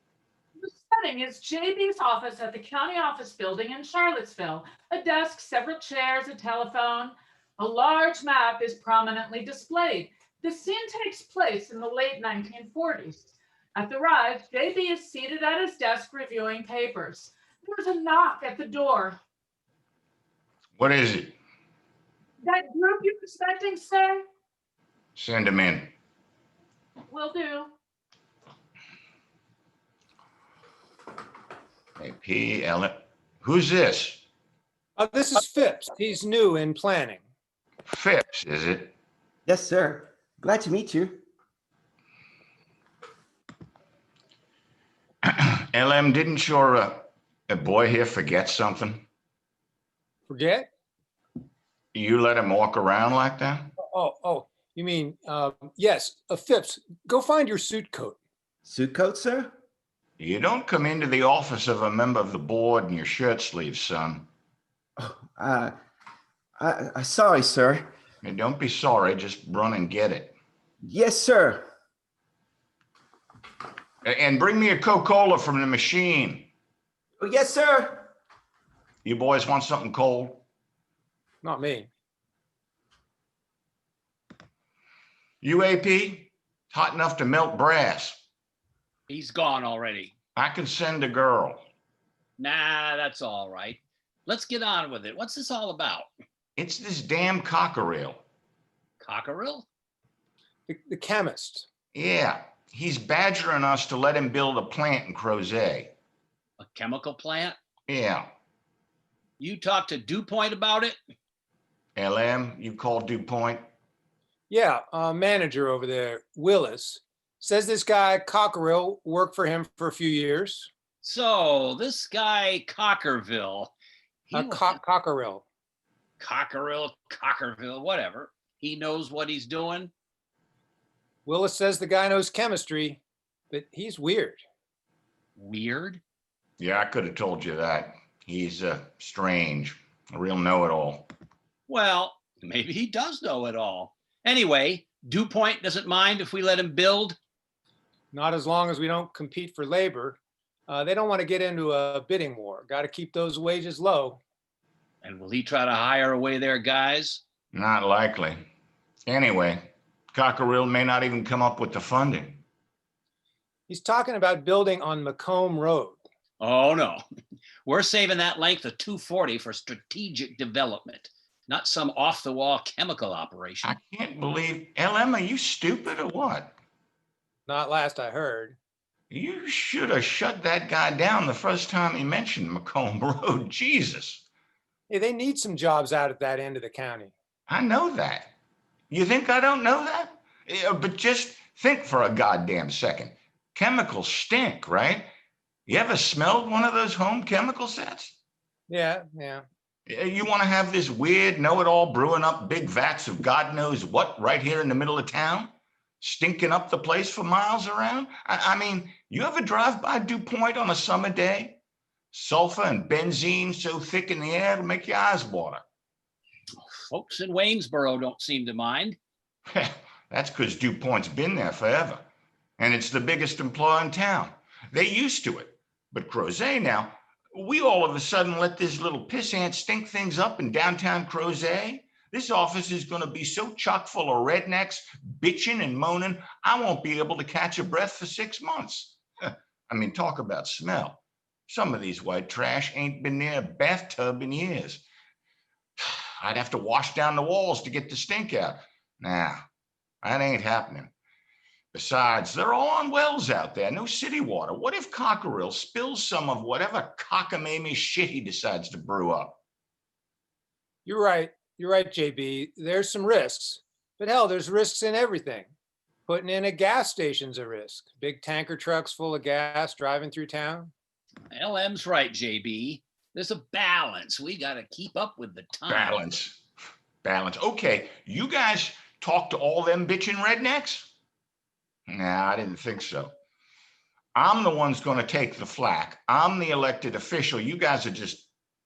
The setting is JB's office at the county office building in Charlottesville. A desk, several chairs, a telephone. A large map is prominently displayed. The scene takes place in the late 1940s. At the rise, JB is seated at his desk reviewing papers. There's a knock at the door. What is it? That group you're expecting, sir? Send him in. Will do. Hey, P. Ellen, who's this? Uh, this is Phipps. He's new in planning. Phipps, is it? Yes, sir. Glad to meet you. LM, didn't your, uh, a boy here forget something? Forget? You let him walk around like that? Oh, oh, you mean, um, yes, uh, Phipps, go find your suit coat. Suit coat, sir? You don't come into the office of a member of the board in your shirt sleeves, son. Uh, I, I, sorry, sir. And don't be sorry, just run and get it. Yes, sir. A- And bring me a Coca-Cola from the machine. Oh, yes, sir. You boys want something cold? Not me. UAP, hot enough to melt brass. He's gone already. I can send a girl. Nah, that's all right. Let's get on with it. What's this all about? It's this damn cockerill. Cockerill? The, the chemist. Yeah, he's badgering us to let him build a plant in Crozet. A chemical plant? Yeah, You talked to DuPont about it? LM, you call DuPont. Yeah, uh, manager over there, Willis, says this guy Cockerill worked for him for a few years. So this guy Cockerville. He Uh, was- Co- Cockerill. Cockerill, Cockerville, whatever. He knows what he's doing. Willis says the guy knows chemistry, but he's weird. Weird. Yeah, I could have told you that. He's uh, strange, a real know-it-all. Well, maybe he does know it all. Anyway, DuPont doesn't mind if we let him build. Not as long as we don't compete for labor. Uh, they don't want to get into a bidding war. Got to keep those wages low. And will he try to hire away their guys? Not likely. Anyway, cockerill may not even come up with the funding. He's talking about building on Macomb Road. Oh, no. We're saving that length of 240 for strategic development, not some off the wall chemical operation. I can't believe, LM, are you stupid or what? Not last I heard. You should have shut that guy down the first time he mentioned Macomb Road. Jesus, Hey, they need some jobs out at that end of the county. I know that. You think I don't know that? Yeah, but just think for a goddamn second. Chemicals stink, right? You ever smelled one of those home chemical sets? Yeah, yeah. Yeah, You want to have this weird know it all brewing up big vats of God knows what right here in the middle of town, stinking up the place for miles around? I, I mean, you ever drive by DuPont on a summer day? Sulfur and benzene so thick in the air it'll make your eyes water. Folks in Waynesboro don't seem to mind. That's because DuPont's been there forever. And it's the biggest employer in town. They're used to it. But Crozet now, we all of a sudden let this little pissant stink things up in downtown Crozet. This office is going to be so chock full of rednecks bitching and moaning, I won't be able to catch a breath for six months. I mean, talk about smell. Some of these white trash ain't been near a bathtub in years. I'd have to wash down the walls to get the stink out. Nah, that ain't happening. Besides, they're all on wells out there, no city water. What if Cockerill spills some of whatever cockamamie shit he decides to brew up? You're right. You're right, JB. There's some risks, but hell, there's risks in everything. Putting in a gas station's a risk. Big tanker trucks full of gas driving through town. LM's right, JB. There's a balance. We got to keep up with the time. Balance. Balance. Okay, you guys talk to all them bitching rednecks? Nah, I didn't think so. I'm the one's gonna take the flack. I'm the elected official. You guys are just